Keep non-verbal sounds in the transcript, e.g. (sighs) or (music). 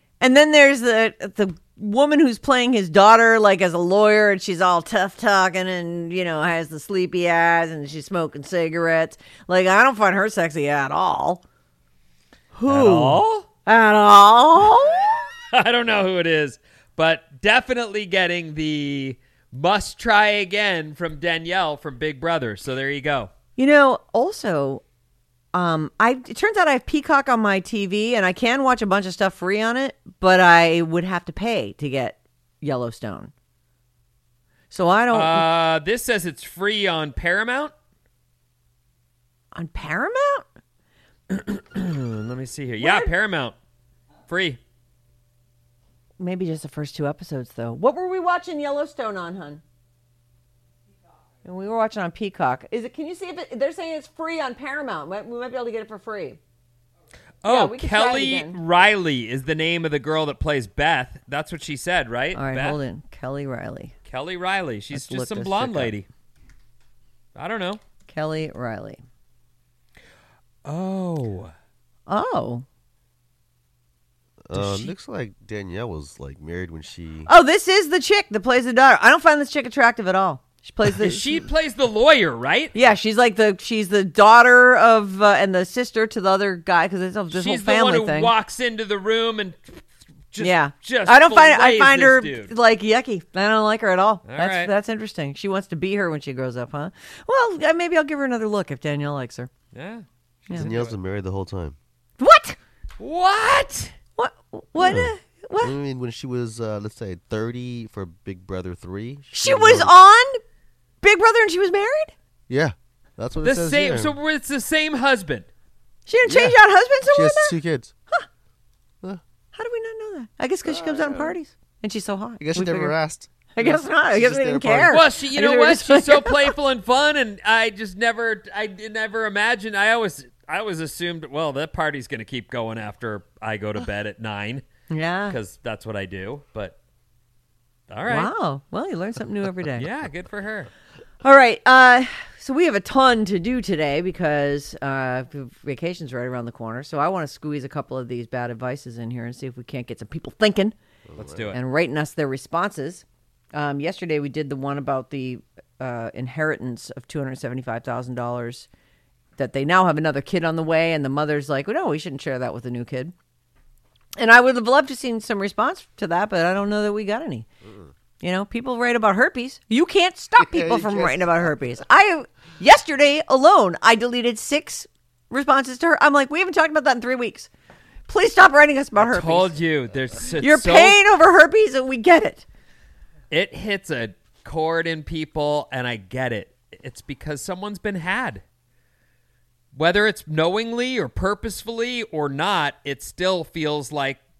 And then there's the the woman who's playing his daughter like as a lawyer and she's all tough talking and you know has the sleepy eyes and she's smoking cigarettes. Like I don't find her sexy at all. Who? At all? At all? (laughs) I don't know who it is, but definitely getting the must try again from Danielle from Big Brother. So there you go. You know, also Um, I it turns out I have Peacock on my TV, and I can watch a bunch of stuff free on it, but I would have to pay to get Yellowstone. So I don't Uh, this says it's free on Paramount. on Paramount. Let me see here. Yeah, Paramount, free. Maybe just the first two episodes, though. What were we watching Yellowstone on, hun? And we were watching on Peacock. Is it? Can you see if it, they're saying it's free on Paramount? Might- We might be able to get it for free. Oh, we can try it Kelly again. Riley is the name of the girl that plays Beth. That's what she said, right? All right, Beth? hold in, Kelly Riley. Kelly Riley. Let's She's look just some this blonde chick up. lady. I don't know. Kelly Riley. Oh. Oh, Uh, Looks like Danielle was like married when she. oh, this is the chick that plays the daughter. I don't find this chick attractive at all. She plays (laughs) the. She plays the lawyer, right? (laughs) yeah, she's like the she's the daughter of uh, and the sister to the other guy because it's this She's whole family the one who thing. walks into the room and just yeah, just I don't find I fillets find this her dude. like yucky. I don't like her at all. that's right. that's interesting. She wants to be her when she grows up, huh? Well, uh, maybe I'll give her another look if Danielle likes her. Yeah. Danielle's been married the whole time. What? What? What? What? Hmm. uh, I what? mean, when she was, uh, let's say, 30 for Big Brother 3. She was on Big Brother and she was married. Yeah. That's what The it says. same here. so we're- it's the same husband. She didn't change out husbands She or has whatnot. two kids. How do we not know that? I guess because she comes Uh, out in parties and she's so hot. I guess she We never figure- asked. I guess not. I She's guess just we there didn't to party. care. Well, she, I you guess know we were what? just She's so like- (laughs) playful and fun, and I just never, I did never imagined. I always, I always assumed, well, that party's going to keep going after I go to (sighs) bed at nine (laughs) Yeah. because that's what I do. But all right, Wow. Well, you learn something new every day. yeah, good for her. All right. Uh, so we have a ton to do today because uh, vacation's right around the corner. So I want to squeeze a couple of these bad advices in here and see if we can't get some people thinking Let's do it. and writing us their responses. Um, yesterday we did the one about the uh, inheritance of two hundred seventy-five thousand dollars that they now have another kid on the way, and the mother's like, well, "No, we shouldn't share that with the new kid." And I would have loved to seen some response to that, but I don't know that we got any. You know, people write about herpes. You can't stop people you from can't writing about herpes. I yesterday alone, I deleted six responses to her. I'm like, we haven't talked about that in three weeks. Please stop writing us about herpes. Told you, there's it's Your so- pain over herpes, and we get it. It hits a chord in people, and I get it. It's because someone's been had. Whether it's knowingly or purposefully or not, it still feels like